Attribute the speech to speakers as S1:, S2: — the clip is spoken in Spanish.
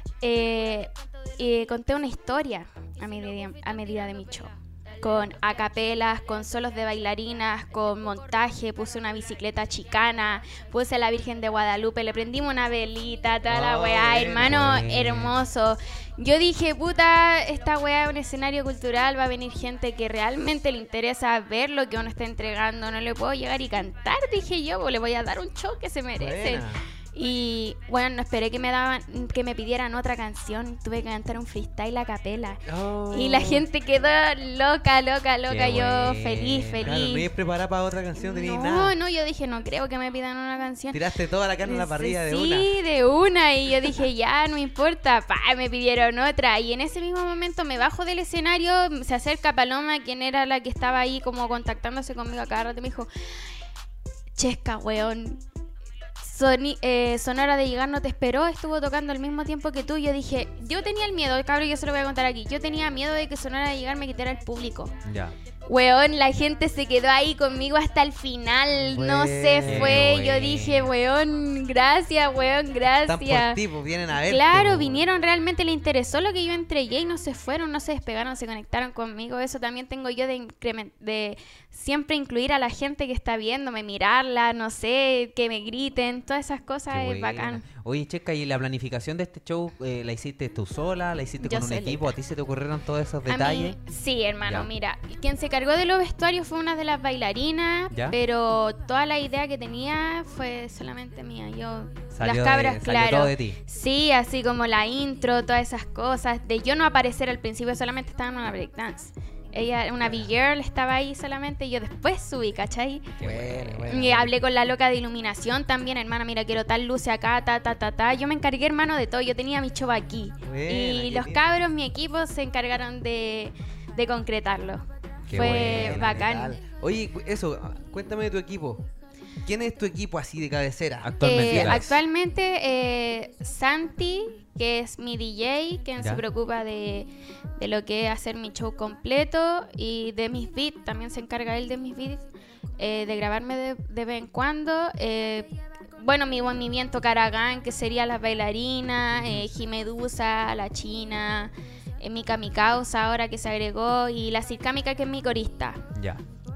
S1: Eh, conté una historia a medida, a medida de mi show. Con acapelas, con solos de bailarinas, con montaje, puse una bicicleta chicana, puse a la Virgen de Guadalupe, le prendimos una velita, toda la
S2: Oh,
S1: weá, hermano, hermoso. Yo dije, puta, esta weá es un escenario cultural, va a venir gente que realmente le interesa ver lo que uno está entregando, no le puedo llegar y cantar, dije yo, pues le voy a dar un show que se merece.
S2: Buena.
S1: Y bueno, no esperé que me daban, que me pidieran otra canción. Tuve que cantar un freestyle a capela.
S2: Oh.
S1: Y la gente quedó loca, loca, loca.
S3: Qué
S1: Yo
S3: bueno.
S1: feliz,
S2: Claro, no
S1: feliz.
S2: ibas preparada para otra canción,
S1: no,
S2: nada.
S1: no, yo dije, no creo que me pidan una canción.
S2: Tiraste toda la carne en la parrilla de
S1: sí,
S2: una.
S1: de una. Y yo dije, ya, no importa. Pa, me pidieron otra. Y en ese mismo momento me bajo del escenario, se acerca Paloma, quien era la que estaba ahí como contactándose conmigo a cada rato. y Me dijo, Chesca, weón. Soni- eh, Sonora de Llegar no te esperó, estuvo tocando al mismo tiempo que tú. Yo dije, yo tenía el miedo, cabrón, yo se lo voy a contar aquí. Yo tenía miedo de que Sonora de Llegar me quitara el público.
S3: Ya.
S1: Weón, la gente se quedó ahí conmigo hasta el final. no se fue. Yo dije, weón, gracias, weón,
S2: Están por
S1: gracias.
S2: ti, pues vienen a ver.
S1: Claro, vinieron, realmente le interesó lo que yo entregué y no se fueron, no se despegaron, se conectaron conmigo. Eso también tengo yo de, de siempre incluir a la gente que está viéndome, mirarla, no sé, que me griten, todas esas cosas
S3: Qué
S1: es
S3: buena.
S1: bacán.
S3: Oye, Checa, ¿y la planificación de este show eh, la hiciste tú sola? ¿La hiciste
S1: Yo
S3: con un equipo? ¿A ti se te ocurrieron todos esos
S1: mí-
S3: detalles?
S1: sí, hermano,
S3: Ya.
S1: mira, quien se cargó de los vestuarios fue una de las bailarinas,
S3: Ya.
S1: pero toda la idea que tenía fue solamente mía. Yo,
S3: Salió
S1: las cabras,
S3: de, salió
S1: claro.
S3: todo de ti.
S1: Sí, así como la intro, todas esas cosas. De yo no aparecer al principio, solamente estaba en una breakdance. Ella, una big girl, estaba ahí solamente y yo después subí, ¿cachai?
S3: Qué
S2: Bueno,
S3: bueno.
S1: Y hablé con la loca de iluminación también, hermana, mira, quiero tal luce acá, ta, ta, ta, ta. Yo me encargué, hermano, de todo. Yo tenía mi show aquí.
S2: Buena,
S1: y los cabros, mi equipo, se encargaron de, de concretarlo.
S3: Qué
S1: Fue
S3: buena,
S1: bacán.
S2: Oye, eso, cuéntame de tu equipo. ¿Quién es tu equipo así de cabecera?
S3: Actualmente.
S1: Eh,
S3: las-
S1: actualmente, eh, Santi, que es mi DJ, quien
S3: Ya.
S1: se preocupa de, de lo que es hacer mi show completo y de mis beats, también se encarga él de mis beats, eh, de grabarme de, de vez en cuando. eh, bueno, mi movimiento Caragán, que sería las bailarinas, eh, Jimedusa, la China, Mika Mi Causa, ahora que se agregó, y la Circámica, que es mi corista.
S3: Ya.